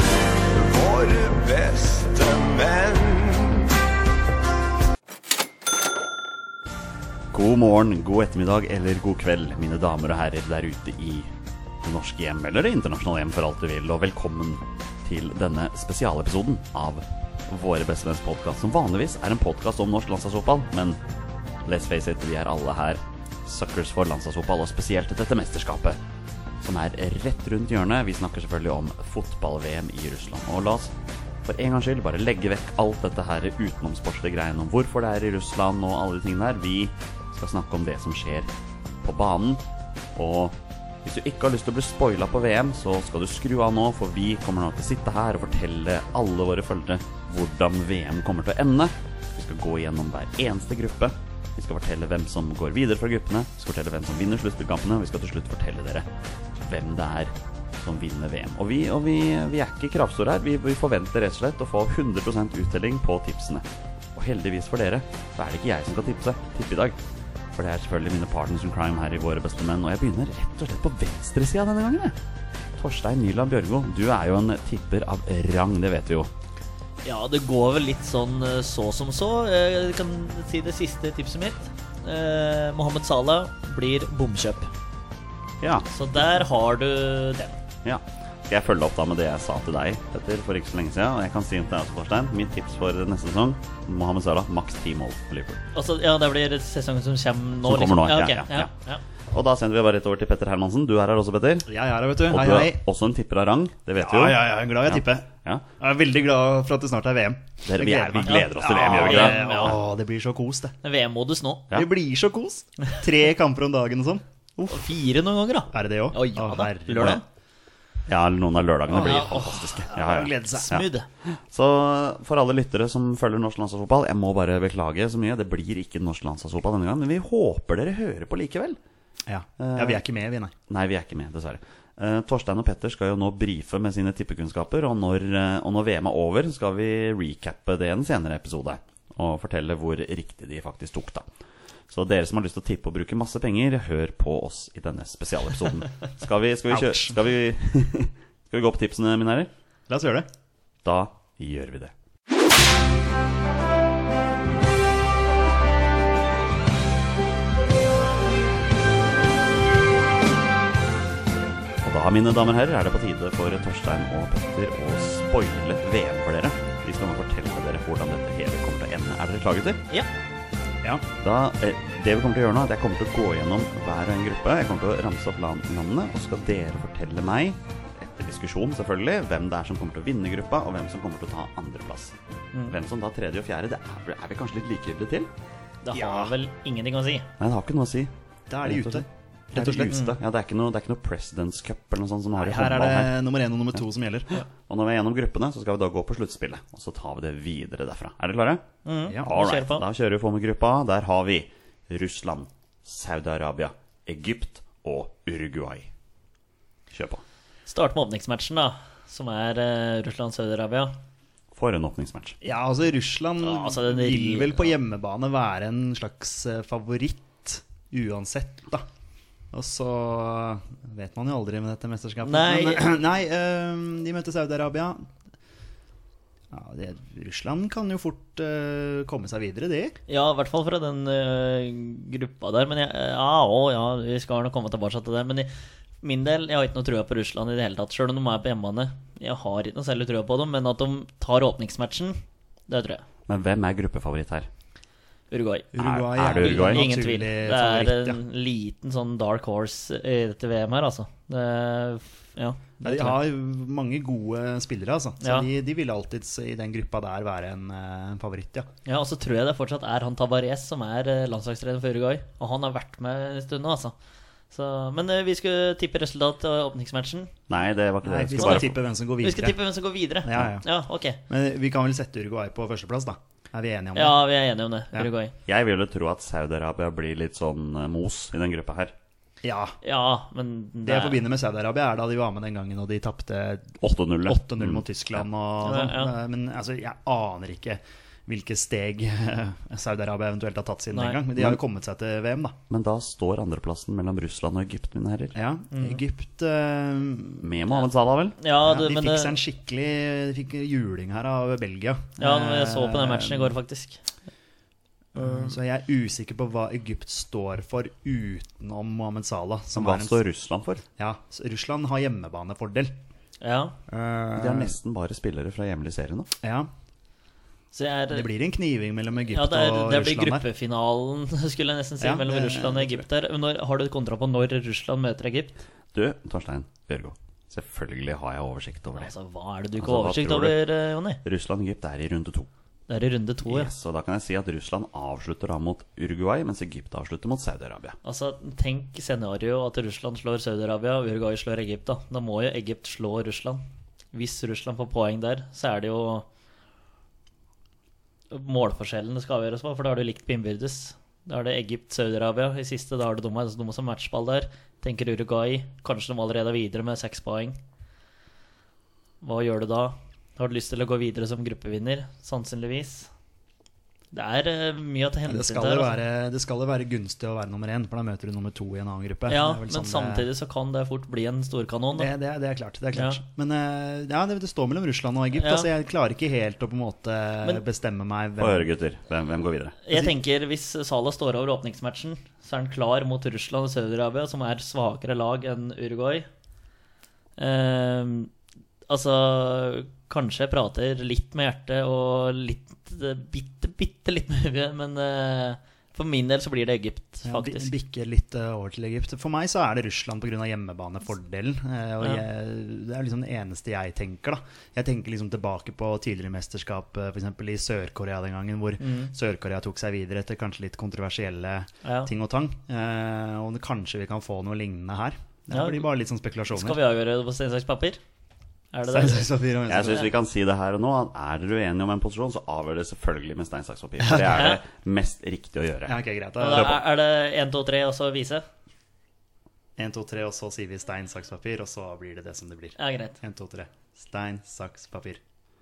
menn. God morgen, god ettermiddag eller god kveld, mine damer og herrer der ute i det norske hjem, eller det internasjonale hjem for alt du vil, og velkommen til denne spesialepisoden av Våre bestemenns podkast, som vanligvis er en podkast om norsk landslagsfotball, men let's face it, vi er alle her suckers for landslagsfotball, og spesielt dette mesterskapet, som er rett rundt hjørnet. Vi snakker selvfølgelig om fotball-VM i Russland, og la oss for en gangs skyld bare legge vekk alt dette her utenomsportslige greiene om hvorfor det er i Russland og alle de tingene der. Vi skal snakke om det som skjer på banen. Og hvis du ikke har lyst til å bli spoila på VM, så skal du skru av nå, for vi kommer nå til å sitte her og fortelle alle våre følgere hvordan VM kommer til å ende. Vi skal gå gjennom hver eneste gruppe. Vi skal fortelle hvem som går videre fra gruppene, vi skal fortelle hvem som vinner sluttspillkampene, og vi skal til slutt fortelle dere hvem det er som vinner VM. Og vi, og vi, vi er ikke kravstore her. Vi, vi forventer rett og slett å få 100 uttelling på tipsene. Og heldigvis for dere, så er det ikke jeg som skal tipse. Tippe i dag. For det er selvfølgelig mine partners in crime her i Våre beste menn, og jeg begynner rett og slett på venstresida denne gangen, jeg. Torstein Nyland Bjørgo, du er jo en tipper av rang, det vet vi jo. Ja, det går vel litt sånn eh, så som så. Eh, Jeg kan si det siste tipset mitt. Eh, Mohammed Salah blir bomkjøp. Ja. Så der har du den. Ja. Skal jeg følge opp da med det jeg sa til deg Petter, for ikke så lenge siden? Og jeg kan si til deg også, Torstein, mitt tips for neste sesong Mohammed Salah, maks ti mål for Liverpool. Altså, ja, det blir sesongen som kommer nå. Som kommer nå, liksom. ja, ok, ja, ja, ja. Og da sender vi bare rett over til Petter Hermansen. Du er her også, Petter. Jeg er her, vet du. Og Hei, du hei. er også en tipper av rang. Det vet Ja, vi jo. ja, jeg er glad i å Ja. tippe. Ja. Jeg er veldig glad for at det snart er VM. Dere, Jeg vi, er, vi meg. gleder oss til VM, Ja, gjør vi det, ikke det? ja. Å, det blir så kos, det. VM-modus nå. Ja. Det blir så kos. Tre kamper om dagen og sånn. Og Fire noen ganger, da. Er det det òg? Å, ja da. Lørdag. Ja, noen av lørdagene blir Ja, åh. fantastiske. Ja, ja. Glede seg. Smooth. Så for alle lyttere som følger norsk landslagsfotball, jeg må bare beklage så mye. Det blir ikke norsk landslagsfotball denne gangen, men vi håper dere hører på likevel. Ja. ja, vi er ikke med, vi, nei. Nei, vi er ikke med, dessverre. Eh, Torstein og Petter skal jo nå brife med sine tippekunnskaper, og når, eh, og når VM er over, så skal vi recappe det i en senere episode. Og fortelle hvor riktig de faktisk tok, da. Så dere som har lyst til å tippe og bruke masse penger, hør på oss i denne spesialepisoden. Skal vi, skal vi kjøre Ouch. skal vi, skal vi gå på tipsene, mine herrer? La oss gjøre det. Da gjør vi det. Og da, mine damer og herrer, er det på tide for Torstein og Petter å spoile VM for dere. De skal nå fortelle dere hvordan dette hele kommer til å ende. Er dere klare, gutter? Ja. Ja. Da, eh, det vi kommer til å gjøre nå, er at jeg kommer til å gå gjennom hver en gruppe. Jeg kommer til å ramse opp land- landene, og så skal dere fortelle meg, etter diskusjon selvfølgelig, hvem det er som kommer til å vinne gruppa, og hvem som kommer til å ta andreplass. Mm. Hvem som da tredje og fjerde, det er, vel- er vi kanskje litt likegyldige til? Det Ja. har vel ingenting å si. Nei, det har ikke noe å si. Da er de Rett og ute. slett. Det er de ute. Ja, det er ikke noe, det er ikke noe President's Cup eller noe sånt som har i Mm. Her er håndball det her. nummer én og nummer to som gjelder. Og når vi er gjennom gruppene, så skal vi da gå på sluttspillet, og så tar vi det videre derfra. Er dere klare? Ja. All kjører right. på. Da kjører vi på med gruppa. Der har vi Russland, Saudi-Arabia, Egypt og Uruguay. Kjør på. Start med åpningsmatchen, da. Som er eh, Russland-Saudi-Arabia. For en åpningsmatch. Ja, altså Russland Ja, altså, den- vil vel på hjemmebane være en slags eh, favoritt uansett, da. Og så vet man jo aldri med dette mesterskapet. Nei. Men, nei eh, de møter Saudi-Arabia. Ja, det, Russland kan jo fort eh, komme seg videre, de. Ja, i hvert fall fra den eh, gruppa der. Men jeg, ja, å, ja, vi skal nok komme tilbake til det. Men i min del, jeg har ikke noe trua på Russland i det hele tatt. Sjøl om de er på hjemmebane. Jeg har ikke noe særlig trua på dem, men at de tar åpningsmatchen, det tror jeg. Men hvem er gruppefavoritt her? Uruguay. Uruguay er det Uruguay? Ingen tvil. Det naturlig er favoritt, ja. en liten sånn dark horse i dette VM her, altså. Det, ja, Ja, det De tror jeg. har mange gode spillere, altså. Så Ja. de, de vil alltids i den gruppa der være en eh, favoritt, ja. ja, og så tror jeg det fortsatt er han Tabarez som er eh, landslagstrener for Uruguay. Og han har vært med en stund nå, altså. Så, men eh, vi skulle tippe resultat av åpningsmatchen. Nei, det var ikke Nei, det. vi Jeg skal skulle bare... tippe hvem som går Vi skal videre. tippe hvem som går videre. Ja, ja. ok. Men vi kan vel sette Uruguay på førsteplass, da. Er vi enige om det? Ja, vi er enige om det. Ja. Uruguay. Jeg vil jo tro at Saudi-Arabia blir litt sånn eh, mos i den gruppa her. Ja. Ja, men Det jeg forbinder med Saudi-Arabia, er da de var med den gangen og de tapte 8-0. Mm. 8-0 mot Tyskland Ja, og sånn. ja. Men altså, jeg aner ikke. hvilke steg eh, Saudi-Arabia eventuelt har tatt siden Nei. den gang. Men Mm. de har jo kommet seg til VM, da. Men da står andreplassen mellom Russland og Egypt, mine herrer. Ja, Egypt eh, Med Mohammed Salah, vel? Mm. Ja, ja, det, De men fikk det, seg en skikkelig De fikk juling her av Belgia. ja, jeg så på den matchen i går, faktisk. Eh, Så jeg er usikker på hva Egypt står for utenom Mohammed Salah. Som Hva er en, står Russland for? ja, så Russland har hjemmebanefordel. Ja, Eh, De har nesten bare spillere fra hjemlig serie nå. ja, så jeg er det blir en kniving mellom Egypt Ja, det, er, og det blir Russland her. gruppefinalen, skulle jeg nesten si, Ja, mellom det- Russland og Egypt der. Men Når, har du et kontra på når Russland møter Egypt? Du, Torstein Bjørgo. Selvfølgelig har jeg oversikt over det. Altså, Hva er det du ikke Altså, hva har oversikt tror du? over, eh, Jonny? Russland-Egypt er i runde to. Det er i runde to, ja. Yes, og da kan jeg si at Russland avslutter da mot Uruguay, mens Egypt avslutter mot Saudi-Arabia. Altså, Tenk scenario at Russland slår Saudi-Arabia og Uruguay slår Egypt. Da Da må jo Egypt slå Russland. Hvis Russland får poeng der, så er det jo målforskjellen det skal avgjøres på, for da er det jo likt på innbyrdes. Da er det Egypt-Saudi-Arabia i siste, da er det dumme, dumme som matchball der. Tenker Uruguay, kanskje de allerede er videre med seks poeng. Hva gjør du da? Har du lyst til å gå videre som gruppevinner? Sannsynligvis. Det er eh, mye å ta hensyn Det skal, til her, jo altså. være, det skal jo være gunstig å være nummer én, for da møter du nummer to i en annen gruppe. Ja, Det er vel men sånn det- samtidig så kan det fort bli en storkanon. Det, Da. det, er- det er klart. Det er klart. Ja. Men eh, ja, det, det står mellom Russland og Egypt. Ja. Altså, jeg klarer ikke helt å på en måte Men- bestemme meg Få hvem høre, gutter. Hvem, hvem går videre? Jeg tenker Hvis Salah står over åpningsmatchen, så er han klar mot Russland og Saudi-Arabia, som er svakere lag enn Uruguay. Ehm, altså Kanskje jeg prater litt med hjertet og litt eh, bitte, bitte litt med huet, men eh, for min del så blir det Egypt, Ja, bi- faktisk. bikker litt eh, over til Egypt. For meg så er det Russland pga. hjemmebanefordelen. eh, Og Ja. jeg, det er liksom det eneste jeg tenker, da. Jeg tenker liksom tilbake på tidligere mesterskap, f.eks. i Sør-Korea den gangen, hvor Sør-Korea tok seg videre etter kanskje litt kontroversielle Mm. Ja. ting og tang. Eh, Og det- kanskje vi kan få noe lignende her. Det Ja. blir bare litt sånn Skal spekulasjoner. vi avgjøre det på stein, saks, papir? Er det Stein, det? saks, papir og Jeg mønster. syns vi kan si det her og nå. at Er dere uenige om en posisjon, så avgjør det selvfølgelig med stein, saks, papir. For Det er det mest riktige å Ja, gjøre. ok, greit. Og Da- da Er er det én, to, tre, og så vise? Én, to, tre, og så sier vi stein, saks, papir, og så blir det det som det blir. Ja, greit. Én, to, tre. Stein, saks, papir.